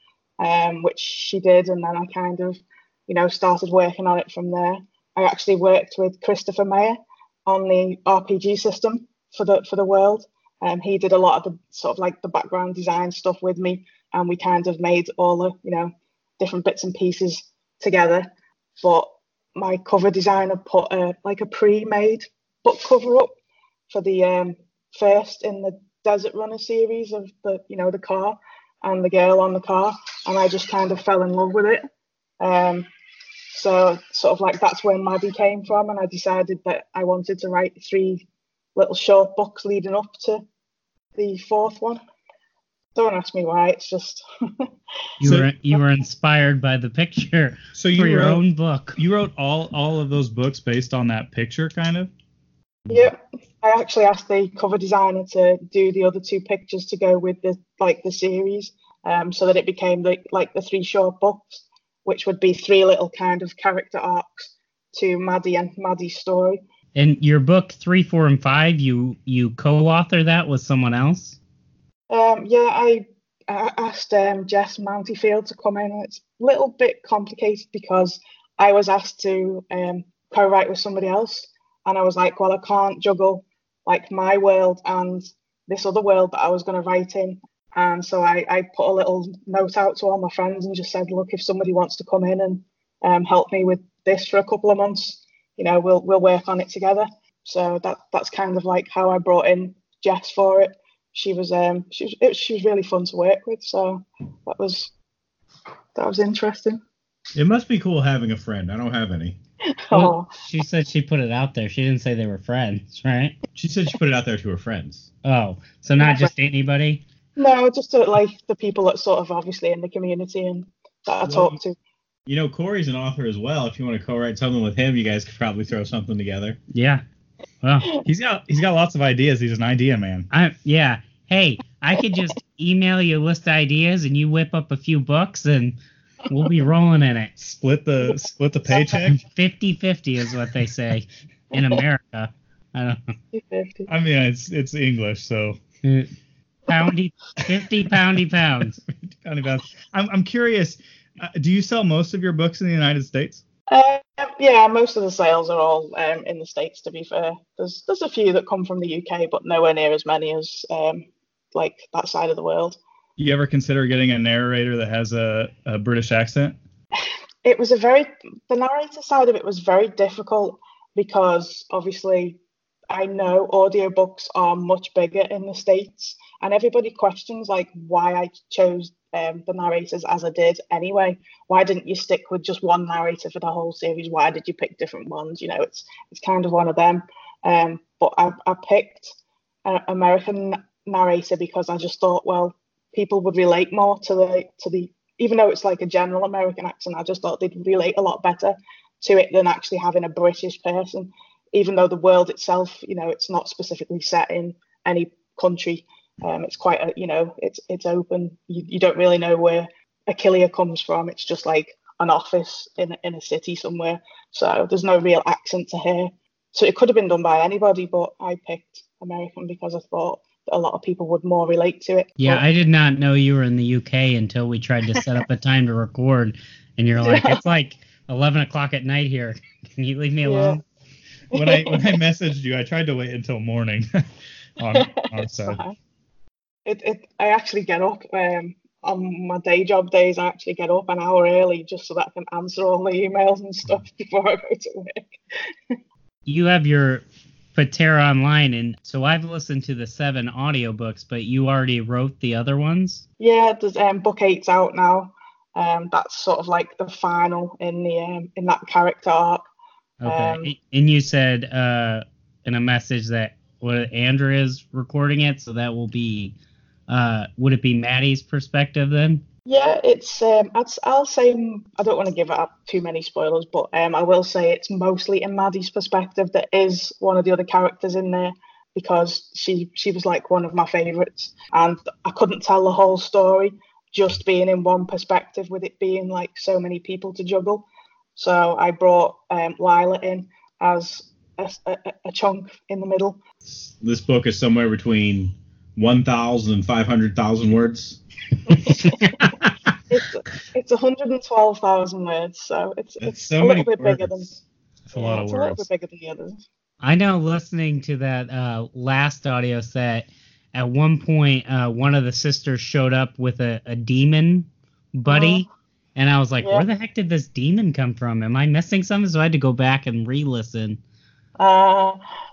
um, which she did, and then I kind of, you know, started working on it from there. I actually worked with Christopher Mayer on the RPG system for the for the world. Um, he did a lot of the sort of like the background design stuff with me, and we kind of made all the you know different bits and pieces together but my cover designer put a like a pre-made book cover up for the um, first in the Desert Runner series of the you know the car and the girl on the car, and I just kind of fell in love with it. Um, so sort of like that's where Maddie came from, and I decided that I wanted to write three little short books leading up to the fourth one. Don't ask me why. It's just You So- were you were inspired by the picture for So you your wrote own book. you wrote all all of those books based on that picture, kind of. Yep. I actually asked the cover designer to do the other two pictures to go with the like the series, um, so that it became like like the three short books, which would be three little kind of character arcs to Maddie and Maddie's story. And your book three, four, and five, you you co-author that with someone else. Um, yeah, I, I asked um, Jess Mountyfield to come in, and it's a little bit complicated because I was asked to um, co-write with somebody else, and I was like, well, I can't juggle like my world and this other world that I was going to write in, and so I, I put a little note out to all my friends and just said, look, if somebody wants to come in and um, help me with this for a couple of months, you know, we'll we'll work on it together. So that that's kind of like how I brought in Jess for it she was um she was, it, she was really fun to work with so that was that was interesting It must be cool having a friend. I don't have any. Well- oh She said she put it out there. She didn't say they were friends, right? She said she put it out there to her friends. Oh, so not just anybody. uh, no just to, like the people that sort of obviously in the community and that I Well, talk to. You know, Corey's an author as well. If you want to co-write something with him, you guys could probably throw something together. Yeah. Well, He's got he's got lots of ideas. He's an idea man. I yeah. Hey, I could just email you a list of ideas and you whip up a few books and we'll be rolling in it. Split the split the paycheck. 50-50 is what they say in America. I don't know. I mean, it's it's English, so Poundy, 50 poundy pounds. kind of bad. I'm I'm curious. Uh, do you sell most of your books in the United States? Uh, yeah, most of the sales are all um, in the states. To be fair, there's there's a few that come from the UK, but nowhere near as many as um, like that side of the world. You ever consider getting a narrator that has a, a British accent? It was a very the narrator side of it was very difficult because obviously I know audiobooks are much bigger in the states, and everybody questions like why I chose um, the narrators as I did anyway. Why didn't you stick with just one narrator for the whole series? Why did you pick different ones? You know, it's it's kind of one of them. Um, but I, I picked an American narrator because I just thought, well, people would relate more to the to the even though it's like a general American accent, I just thought they'd relate a lot better to it than actually having a British person even though the world itself, you know, it's not specifically set in any country. Um, it's quite, a, you know, it's it's open. You, you don't really know where Achillea comes from. It's just like an office in in a city somewhere. So there's no real accent to her. So it could have been done by anybody, but I picked American because I thought that a lot of people would more relate to it. Yeah, But- I did not know you were in the UK until we tried to set up a time to record, and you're like, it's like 11 o'clock at night here. Can you leave me Yeah. alone? When I when I messaged you, I tried to wait until morning. on our It's side. fine. It, it, I actually get up um, on my day job days. I actually get up an hour early just so that I can answer all the emails and stuff before I go to work. You have your Patera online, and so I've listened to the seven audiobooks, but you already wrote the other ones? Yeah, there's um, book eight's out now. Um, that's sort of like the final in the um, in that character arc. Okay. Um, A- and you said uh, in a message that what Andrew is recording it, so that will be, uh, would it be Maddie's perspective then? Yeah, it's um, I'd, s- I'll say m- I don't want to give up too many spoilers, but um, I will say it's mostly in Maddie's perspective that is one of the other characters in there because she she was like one of my favourites, and I couldn't tell the whole story just being in one perspective with it being like so many people to juggle. So I brought um, Lila in as a, s- a- a- a chunk in the middle. This book is somewhere between 1,000 and 500,000 words. It's it's 112,000 words, so it's That's it's so a many little bit bigger than words. That's a lot yeah, of it's a little words. bit bigger than the others. I know listening to that uh, last audio set, at one point, uh, one of the sisters showed up with a, a demon buddy. And I was like, Uh-huh. Yeah. where the heck did this demon come from? Am I missing something? So I had to go back and re listen. Uh,